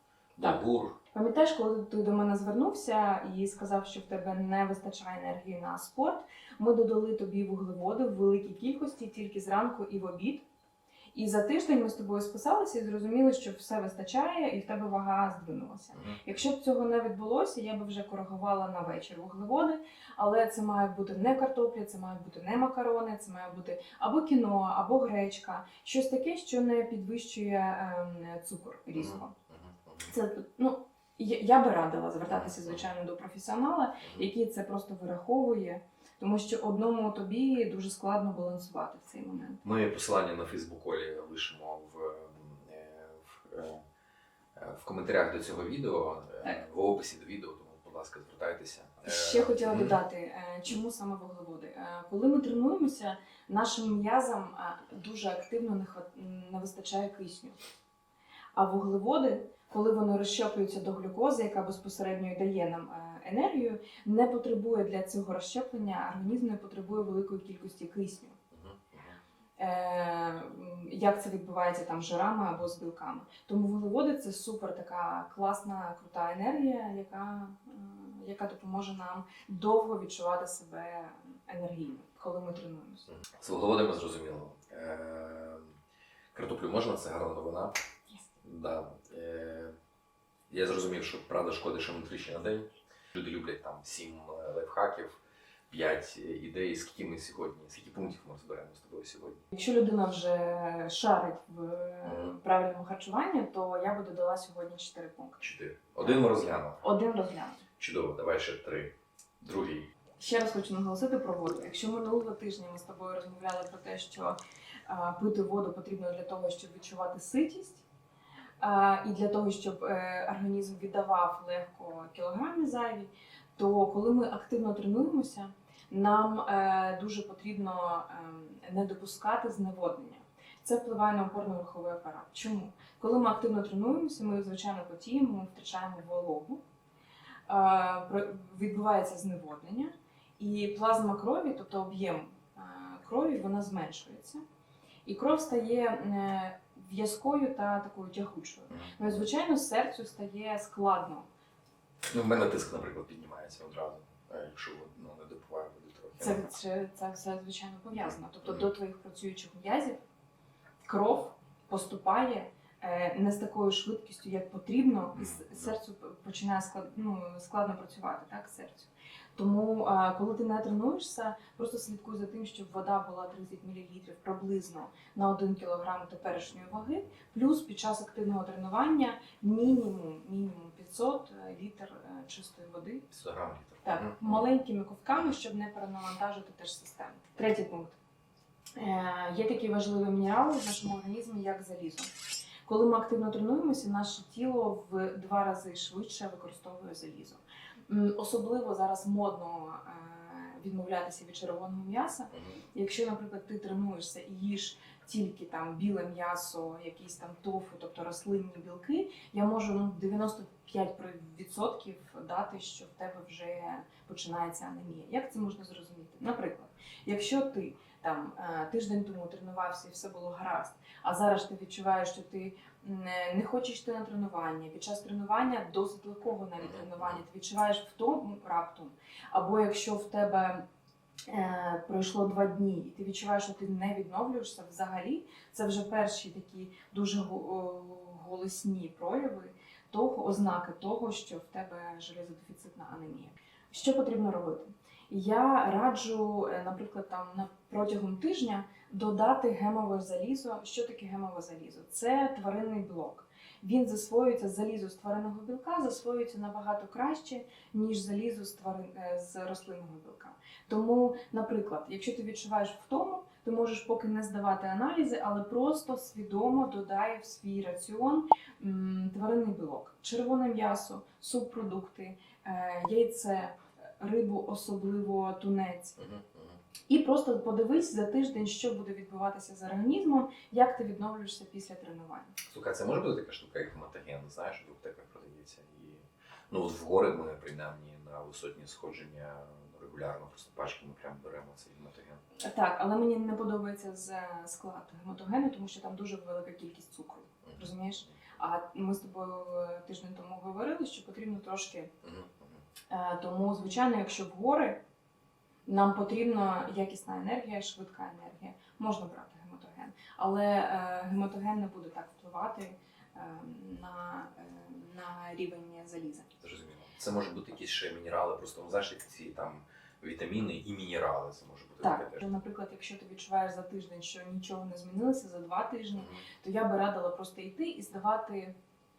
Так. булгур. Пам'ятаєш, коли ти до мене звернувся і сказав, що в тебе не вистачає енергії на спорт, ми додали тобі вуглеводи в великій кількості тільки зранку і в обід. І за тиждень ми з тобою списалися і зрозуміли, що все вистачає, і в тебе вага здвинулася. Мгм. Якщо б цього не відбулося, я би вже коригувала на вечір вуглеводи, але це має бути не картопля, це має бути не макарони, це має бути або кіно, або гречка, щось таке, що не підвищує ем, цукор різко. Це ну я, я би радила звертатися звичайно до професіонала, який це просто вираховує, тому що одному тобі дуже складно балансувати в цей момент. Ми посилання на Фейсбук-колі лишимо в, е, в, е, в коментарях до цього відео, е, Так. в описі до відео, тому, будь ласка, звертайтеся. Ще хотіла додати, чому саме вуглеводи. Коли ми тренуємося, нашим м'язам дуже активно не хват- не вистачає кисню. А вуглеводи, коли вони розщеплюються до глюкози, яка безпосередньо дає нам е, енергію, не потребує для цього розщеплення, організм не потребує великої кількості кисню. Е, як це відбувається там жирами або з білками. Тому вуглеводи це супер така класна, крута енергія, яка, е, яка допоможе нам довго відчувати себе енергійно, коли ми тренуємося. З вуглеводами зрозуміло. Е, Картоплю можна, це гарна новина. Yes. Да. Е, Я зрозумів, що правда шкода, що ми тричі на день. Люди люблять там сім е, лайфхаків, п'ять ідей. Скільки ми сьогодні, скільки пунктів ми розберемо з тобою сьогодні? Якщо людина вже шарить в Мгм. правильному харчуванні, то я би додала сьогодні 4 пункти. Чотири. Один ми розглянули. Один розглянути. Чудово, давай ще три. Другий. Ще раз хочу наголосити про воду. Якщо минулого тижня ми з тобою розмовляли про те, що пити воду потрібно для того, щоб відчувати ситість, і для того, щоб е, організм віддавав легко кілограми зайві, то коли ми активно тренуємося, нам е, дуже потрібно е, не допускати зневоднення. Це впливає на опорно-руховий апарат. Чому? Коли ми активно тренуємося, ми звичайно потіємо, ми втрачаємо вологу, е, відбувається зневоднення, і плазма крові, тобто об'єм крові, вона зменшується. І кров стає в'язкою та такою тягучою. Ну і звичайно, серцю стає складно. Ну, в мене тиск, наприклад, піднімається одразу, якщо ну, не допиваю води трохи. Це, це, це все звичайно пов'язано. Тобто до твоїх працюючих м'язів кров поступає е, не з такою швидкістю, як потрібно, і серцю починає склад, ну, складно працювати, так, серцю. Тому, е, коли ти не тренуєшся, просто слідкуй за тим, щоб вода була 30 мл приблизно на 1 кг теперішньої ваги, плюс під час активного тренування мінімум, мінімум 500 літр е, чистої води 100 грам літр. так, маленькими ковтками, щоб не перенавантажити теж систему. Третій пункт. Е, є такі важливі мінерали в нашому організмі, як залізо. Коли ми активно тренуємося, наше тіло в два рази швидше використовує залізо. Особливо зараз модно е, відмовлятися від червоного м'яса. Якщо, наприклад, ти тренуєшся і їш тільки там біле м'ясо, якісь там тофу, тобто рослинні білки, я можу ну, 95% дати, що в тебе вже починається анемія. Як це можна зрозуміти? Наприклад, якщо ти там е, тиждень тому тренувався і все було гаразд, а зараз ти відчуваєш, що ти не хочеш йти на тренування, під час тренування досить легкого навіть тренування, ти відчуваєш втому раптом, або якщо в тебе е, пройшло два дні, і ти відчуваєш, що ти не відновлюєшся взагалі, це вже перші такі дуже голосні прояви того, ознаки того, що в тебе железодефіцитна анемія. Що потрібно робити? Я раджу, е, наприклад, там на протягом тижня додати гемове залізо. Що таке гемове залізо? Це тваринний білок. Він засвоюється залізо з тваринного білка, засвоюється набагато краще, ніж залізо з тварин е, з рослинного білка. Тому, наприклад, якщо ти відчуваєш втому, ти можеш поки не здавати аналізи, але просто свідомо додай в свій раціон тваринний білок, червоне м'ясо, субпродукти, е, яйце, рибу, особливо тунець. І просто подивись за тиждень, що буде відбуватися з організмом, як ти відновлюєшся після тренування. Слухай, це може бути така штука, як гематоген, знаєш, в аптеках продається. І ну от в гори ми принаймні на висотні сходження регулярно просто пачками прям беремо цей гематоген. Так, але мені не подобається склад гематогену, тому що там дуже велика кількість цукру. Мгм. Розумієш? А ми з тобою е, тиждень тому говорили, що потрібно трошки. Мгм, мгм. Е, Тому, звичайно, якщо в гори нам потрібна якісна енергія, швидка енергія, можна брати гематоген. Але е, гематоген не буде так впливати е, на, на рівень заліза. Зрозуміло. Це може бути якісь ще мінерали, просто ну, знаєш, як ці там вітаміни і мінерали. Це може бути таке Так, теж. наприклад, якщо ти відчуваєш за тиждень, що нічого не змінилося за два тижні, Мгм. то я би радила просто йти і здавати